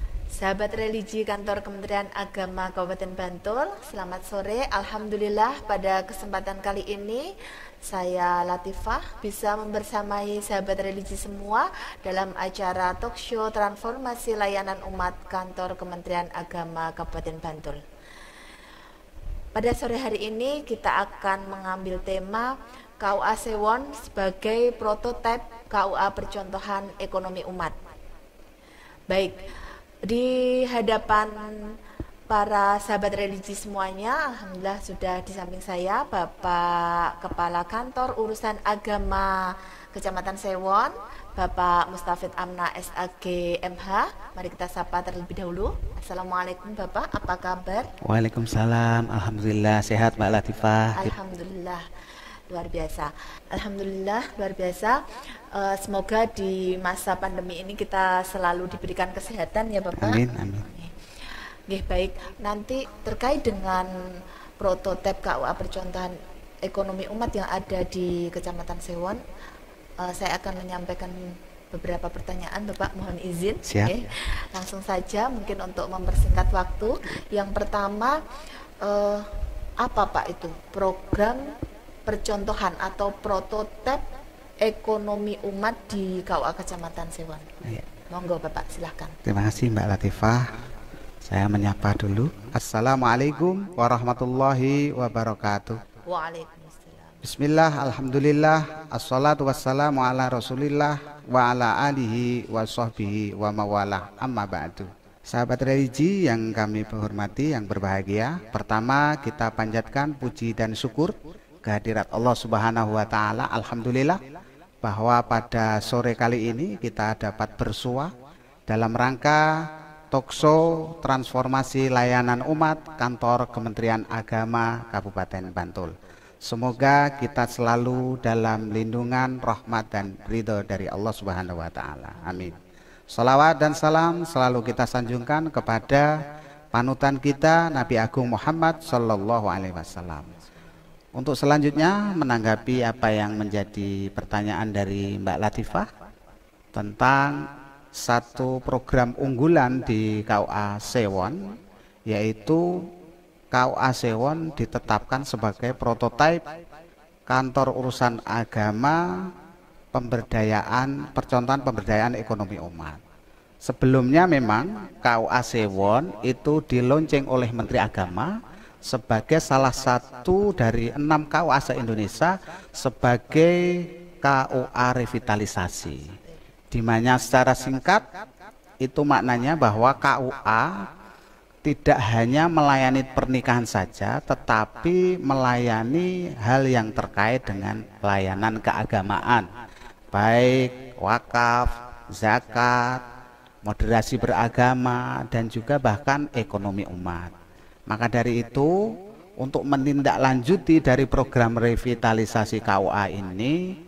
Sahabat religi kantor Kementerian Agama Kabupaten Bantul, selamat sore. Alhamdulillah pada kesempatan kali ini saya Latifah bisa membersamai sahabat religi semua dalam acara talk show transformasi layanan umat kantor Kementerian Agama Kabupaten Bantul. Pada sore hari ini kita akan mengambil tema KUA Sewon sebagai prototipe KUA percontohan ekonomi umat. Baik, di hadapan para sahabat religi semuanya, alhamdulillah sudah di samping saya Bapak Kepala Kantor Urusan Agama Kecamatan Sewon, Bapak Mustafid Amna SAG MH. Mari kita sapa terlebih dahulu. Assalamualaikum Bapak, apa kabar? Waalaikumsalam, Alhamdulillah sehat Mbak Latifah. Alhamdulillah luar biasa. Alhamdulillah luar biasa. Uh, semoga di masa pandemi ini kita selalu diberikan kesehatan ya Bapak. Amin, amin. Oke, baik. Nanti terkait dengan prototipe KUA percontohan ekonomi umat yang ada di Kecamatan Sewon, uh, saya akan menyampaikan beberapa pertanyaan Bapak mohon izin Siap. Oke. langsung saja mungkin untuk mempersingkat waktu yang pertama uh, apa Pak itu program percontohan atau prototipe ekonomi umat di KUA Kecamatan Sewon. Ya. Monggo Bapak silahkan. Terima kasih Mbak Latifah. Saya menyapa dulu. Assalamualaikum warahmatullahi wabarakatuh. Waalaikumsalam. Bismillah, Alhamdulillah, Assalatu wassalamu ala rasulillah wa ala alihi wa sahbihi wa mawalah amma ba'du Sahabat religi yang kami hormati, yang berbahagia Pertama kita panjatkan puji dan syukur kehadirat Allah Subhanahu wa taala. Alhamdulillah bahwa pada sore kali ini kita dapat bersua dalam rangka Tokso Transformasi Layanan Umat Kantor Kementerian Agama Kabupaten Bantul. Semoga kita selalu dalam lindungan, rahmat dan ridho dari Allah Subhanahu wa taala. Amin. Salawat dan salam selalu kita sanjungkan kepada panutan kita Nabi Agung Muhammad sallallahu alaihi wasallam. Untuk selanjutnya menanggapi apa yang menjadi pertanyaan dari Mbak Latifah tentang satu program unggulan di KUA Sewon yaitu KUA Sewon ditetapkan sebagai prototipe kantor urusan agama pemberdayaan percontohan pemberdayaan ekonomi umat. Sebelumnya memang KUA Sewon itu dilonceng oleh Menteri Agama sebagai salah satu dari enam KUA se-Indonesia sebagai KUA revitalisasi. Di mana secara singkat itu maknanya bahwa KUA tidak hanya melayani pernikahan saja, tetapi melayani hal yang terkait dengan pelayanan keagamaan, baik wakaf, zakat, moderasi beragama, dan juga bahkan ekonomi umat. Maka dari itu untuk menindaklanjuti dari program revitalisasi KUA ini